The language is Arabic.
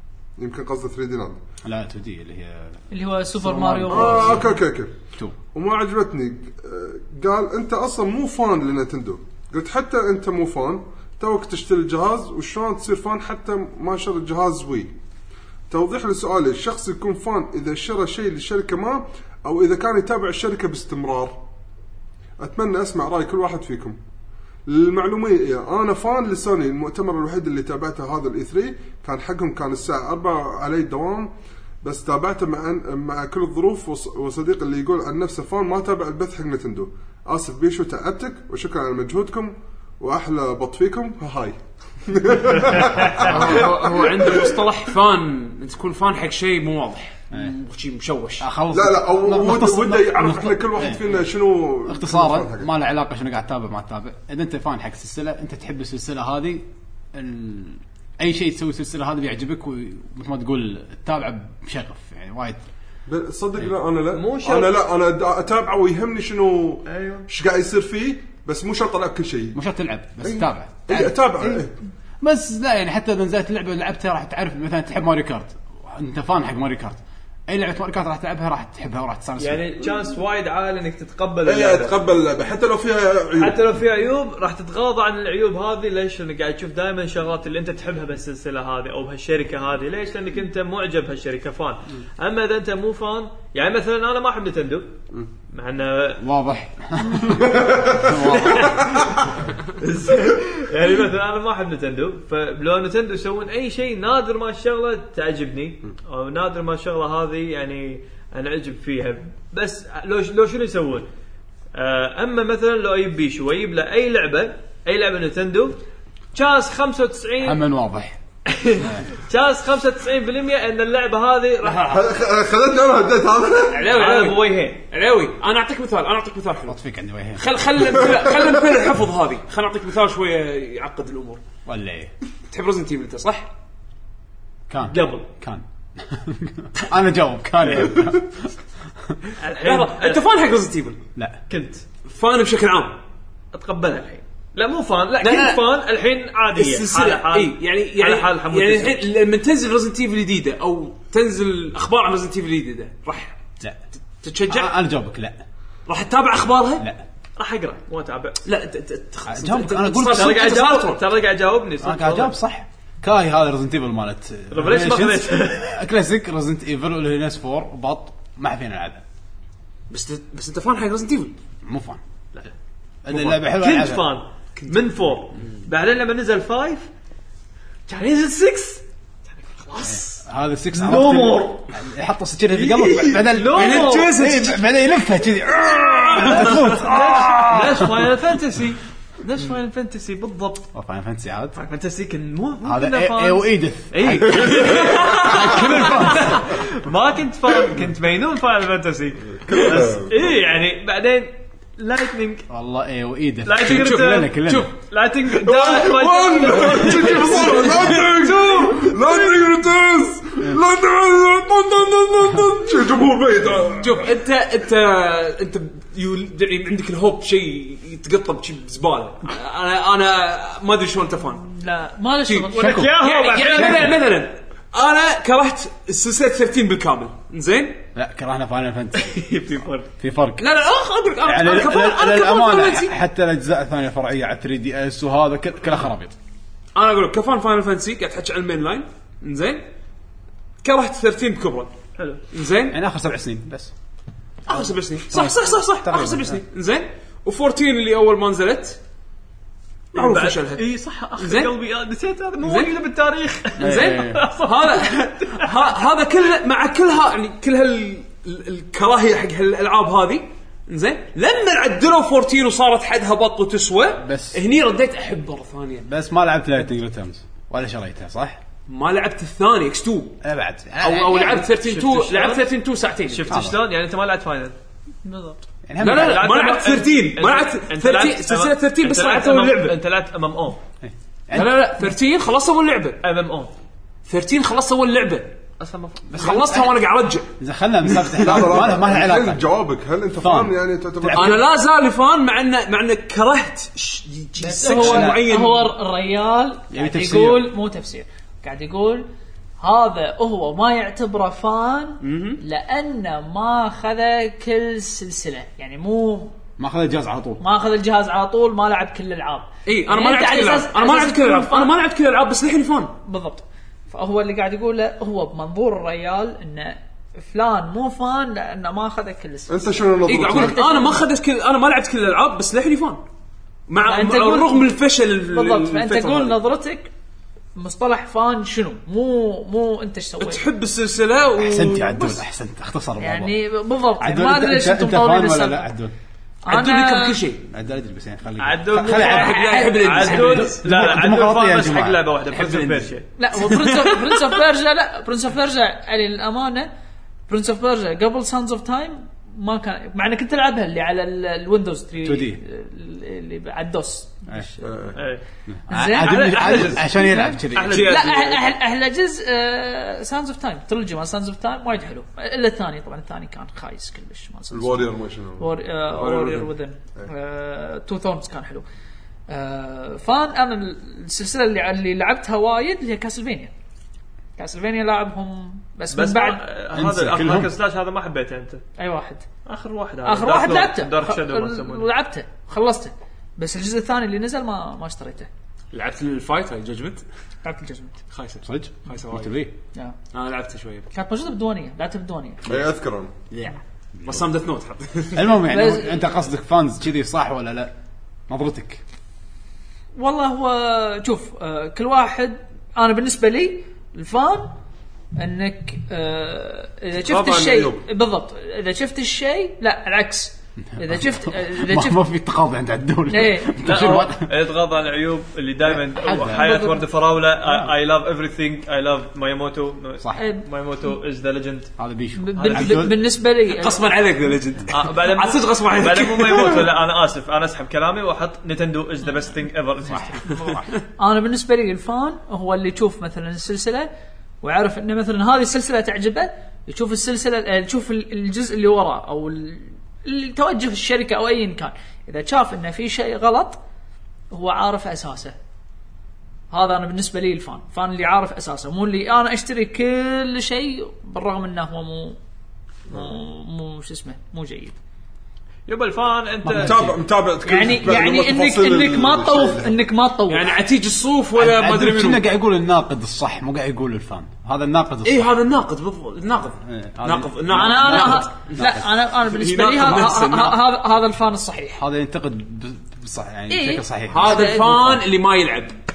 يمكن قصده 3 دي لاند لا تو دي اللي هي اللي هو سوبر ماريو آه أوكي أوكي أوكي 2 وما عجبتني آه، قال أنت أصلا مو فان لنتندو قلت حتى أنت مو فان توك تشتري الجهاز وشلون تصير فان حتى ما شرى جهاز وي توضيح لسؤالي الشخص يكون فان اذا شرى شيء لشركه ما او اذا كان يتابع الشركه باستمرار اتمنى اسمع راي كل واحد فيكم للمعلوميه انا فان لسوني المؤتمر الوحيد اللي تابعته هذا الاي 3 كان حقهم كان الساعه 4 علي الدوام بس تابعته مع مع كل الظروف وص- وصديق اللي يقول عن نفسه فان ما تابع البث حق نتندو اسف بيشو تعبتك وشكرا على مجهودكم واحلى بط فيكم هاي هو- هو عنده مصطلح فان تكون فان حق شيء مو واضح إيه. شيء مشوش اخلص لا لا او آه، نختص- وده وده يعرف نخ- احنا يعني كل إيه. واحد فينا شنو اختصارا ما له علاقه شنو قاعد تتابع ما تتابع اذا انت فان حق السلسله انت تحب السلسله هذه ال... اي شيء تسوي السلسله هذه بيعجبك ومثل ما تقول تتابعه بشغف يعني وايد بل- صدق لا انا لا مو شرط. انا لا انا دا- اتابعه ويهمني شنو أيوه. ايش قاعد يصير فيه بس مو شرط العب كل شيء مو شرط تلعب بس تتابع إي، اتابعه إي. إي. بس لا يعني حتى اذا نزلت لعبه لعبتها راح تعرف مثلا تحب ماريو كارت انت فان حق ماريو كارت اي لعبه ماريو كارت راح تلعبها راح تحبها وراح تستانس فيها. يعني تشانس وايد عالي انك تتقبل إي، اللعبة. اتقبل اللعبه حتى لو فيها حتى عيوب لو في عيوب راح تتغاضى عن العيوب هذه ليش لانك قاعد تشوف دائما شغلات اللي انت تحبها بالسلسله هذه او بهالشركه هذه ليش لانك انت معجب بهالشركه فان اما اذا انت مو فان يعني مثلا انا ما احب نتندو مع انه واضح واضح يعني مثلا انا ما احب نتندو فلو نتندو يسوون اي شيء نادر ما الشغله تعجبني او نادر ما الشغله هذه يعني انعجب فيها بس لو لو شنو يسوون؟ آه، اما مثلا لو اجيب بيشو واجيب له اي لعبه اي لعبه نتندو شانس 95 عمن واضح شانس 95% ان اللعبه هذه راح خ- خذتني انا هديت هذا على علاوي علاوي بويهين علاوي انا اعطيك مثال انا اعطيك مثال حلو اطفيك عندي وجهين خل خل الأمثلة- خل الامثله الحفظ هذه خل اعطيك مثال شويه يعقد الامور ولا ايه تحب ريزنت ايفل انت صح؟ كان قبل كان انا جاوب كان إيه. الحين لحظه انت فان حق ريزنت ايفل لا كنت فان بشكل عام اتقبلها الحين لا مو فان لا لا، لا. كنت فان الحين عاديه حالة السلسله إيه، حال اي يعني يعني على حال حمود يعني يسوي. الحين لما تنزل ريزنت ايفل جديده او تنزل اخبار عن ريزنت ايفل جديده راح لا تتشجع آه. انا جاوبك لا راح تتابع اخبارها؟ طيب، لا راح اقرا مو اتابع لا ت- ت- تخ- جاوبك، أنا أقول لك تصرف- ترى قاعد تصرف- جاوب ترى قاعد جاوبني صدق انا آه، قاعد والله. اجاوب صح كاي هذا ريزنت ايفل مالت Revelations ما خذيتها. كلاسيك ريزنت ايفل اللي هي ناس فور بط ما فينا نلعبها بس بس انت فان حق ريزنت ايفل مو فان لا اللعبه حلوه كنت ألعبها. فان من فور بعدين لما نزل فايف كان ينزل 6 هذا 6 No more. يحط السكينه في قلبك بعدين No بعدين- more. إيه، بعدين يلفها كذي آه. ليش فاينل فانتسي ليش فاينل فانتسي بالضبط فاين فانتسي عاد فاينل فانتسي كان مو مو هذا كنا اي إي فانز. وايدث اي ما كنت فان كنت مجنون فاينل فانتسي بس اي يعني بعدين لايتنينج والله اي وايدث لا تقدر شوف، ت- كلنا كلنا شوف. لايتنينج لا تقدر لا تقدر تس لا تقدر شو جمهور بيت شوف انت انت انت يول- يعني عندك الهوب شيء يتقطب شيء بزباله انا انا ما ادري شلون انت فان لا ما له شغل شكو. يعني, يعني مثلا مثلا انا كرهت سلسله 13 بالكامل زين لا كرهنا فاينل فانتسي في فرق لا لا اخ اقول لك انا يعني انا لل- كفان لل- انا كفان للامانه فانتسي حتى الاجزاء الثانيه الفرعيه على 3 دي اس وهذا كل- كلها خرابيط انا اقول لك كفان فاينل فانتسي قاعد احكي عن المين لاين زين كرهت 13 بكبره حلو زين يعني اخر سبع سنين بس اخر سبع سنين آه، صح صح صح صح اخر سبع سنين زين و14 اللي اول ما نزلت معروف شلها اي صح اخ زين. قلبي آه، نسيت هذا مو زين. واقف بالتاريخ زين هذا ه- هذا كله مع كل ها يعني كل هال ال- الكراهيه حق هالالعاب هذه زين لما عدلوا 14 وصارت حدها بط وتسوى بس- هني رديت احب مره ثانيه بس ما لعبت لايتنج ريتيرنز ولا شريتها صح؟ ما لعبت الثاني اكس 2 انا بعد او او لعبت 13 2 شلون؟ لعبت 13 2 ساعتين آه. شفت شلون يعني انت ما لعبت فاينل يعني لا هم لا لا لعبت- ما لعبت 13 ما لعبت 13 سلسله 13 بس لعبت اول لعبه انت لعبت ام ام او لا لا لا 13 خلصت اول لعبه ام ام او 13 خلصت اول لعبه اصلا ما بس خلصتها وانا قاعد ارجع إذا خلنا مسافه ما لا، لا، لها ما لها هل علاقه جوابك هل انت فان. فان يعني تعتبر تلعب. انا لا زال فان مع انه مع انه كرهت ش- سكشن معين يعني هو الريال قاعد تفسير. يقول مو تفسير قاعد يقول هذا هو ما يعتبره فان لانه ما اخذ كل سلسله يعني مو ما اخذ الجهاز على طول ما اخذ الجهاز على طول ما لعب كل الالعاب اي انا يعني ما أنت لعبت على كل أساس- الالعاب انا ما على لعبت أساس كل تكون الالعاب انا ما لعبت كل الالعاب فان. بس للحين فان بالضبط فهو اللي قاعد يقوله هو بمنظور الريال انه فلان مو فان لانه ما اخذ كل السلسله انت شنو اي قاعد اقول لك نظرتك؟ انا ما اخذت كل انا ما لعبت كل الالعاب بس للحين فان مع فأنت مع- قلت- رغم الفشل ال- بالضبط فانت الفترة قول هذه. نظرتك مصطلح فان شنو مو مو انت ايش سويت تحب السلسله و... احسنت يا عدول بس. احسنت اختصر الموضوع يعني بالضبط يعني عدول ما انت ادري ليش انت أنت انتم فان مطولين ولا لا السنه عدول عدول أنا- يكره كل شيء عدول ادري بس يعني خلي عدول مو خلي فاهم. عدول- لا يحب الانجليزي عدول لا لا عدول ديمقراطية يا فاهم بس حق جماعة. لعبه واحده برنس اوف الإنجليز. بيرشا لا هو برنس اوف بيرجا لا برنس اوف بيرجا يعني للامانه برنس اوف بيرجا قبل سانز اوف تايم ما كان مع اني كنت العبها اللي على ال- الويندوز 3 2D. اللي على الدوس ع- إيه. زين. عدول- أحلى- أحلى عدول جزء. عشان يلعب كذي شيء. لا احلى أحل احلى جزء سانز اوف تايم ترجي مال سانز اوف تايم وايد حلو الا الثاني طبعا الثاني كان خايس كلش مال سانز الوارير ما شنو uh, وورير وذن Eh. تو ثورنز Uh, كان حلو آه، فان انا السلسله اللي اللي لعبتها وايد اللي هي كاسلفينيا كاسلفينيا لاعبهم بس, بس آه، من ما- بعد انسى هذا كلهم. اخر سلاش هذا ما حبيته انت اي واحد اخر واحد هذا. اخر دارك واحد لورد. لعبته دارك خ- شادو ما يسمونه لعبته خلصته بس الجزء الثاني اللي نزل ما ما اشتريته لعبت الفايت هاي جادجمنت لعبت الجزمنت خايسه صدق؟ خايسه قلت وايد لي آه. انا لعبتها شويه كانت موجوده بالديوانيه لعبتها بالديوانيه اي اذكر انا رسام ديث نوت حط إيه. المهم يعني بس- انت قصدك فانز كذي صح ولا لا؟ نظرتك والله هو شوف آه، كل واحد انا بالنسبه لي الفان انك آه، اذا شفت غضب عن الشيء العيوب. بالضبط اذا شفت الشيء لا العكس اذا شفت ما, اذا ما شفت آه، في تقاضي عند عدول إيه. انت لا، شنو هو وضع- يتغاضى عن العيوب اللي حد. آه. دائما حياه ورد فراوله اي لاف everything اي لاف مايموتو صح آه، ب- مايموتو از ذا ليجند هذا بيشو ب- عدول. بالنسبه لي غصبا عليك ذا ليجند آه. آه، بعدين عاد صدق غصب عليك. بعدين مو مايموتو لا انا اسف انا اسحب كلامي واحط نتندو از ذا بيست ثينج ايفر انا بالنسبه لي الفان هو اللي يشوف مثلا السلسله ويعرف انه مثلا هذه السلسله تعجبه يشوف السلسله آه، يشوف ال- الجزء اللي وراه او ال- ال- توجه الشركه او ايا كان اذا شاف انه في شيء غلط هو عارف اساسه هذا انا بالنسبه لي الفان فان اللي عارف اساسه مو اللي انا اشتري كل شيء بالرغم انه هو مو مو- مو شو اسمه مو جيد يبا الفان انت متابع متابع تكلم يعني بعد لما يعني انك تفاصيل انك ما الشيء تطوف اللي- انك ما تطوف يعني عتيج الصوف ولا ما ادري عدول كنا منو قاعد يقول الناقد الصح مو قاعد يقول الفان هذا الناقد الصح اي هذا الناقد بالضبط الناقد إيه، هذا- ناقض انا انا انا انا ه- لا انا انا بالنسبه لي ناقض هذا نفسه، ناقض. هذا هذا الفان إيه. الصحيح هذا ينتقد ب- بصح يعني إيه. بشكل صحيح هذا الفان اللي ما يلعب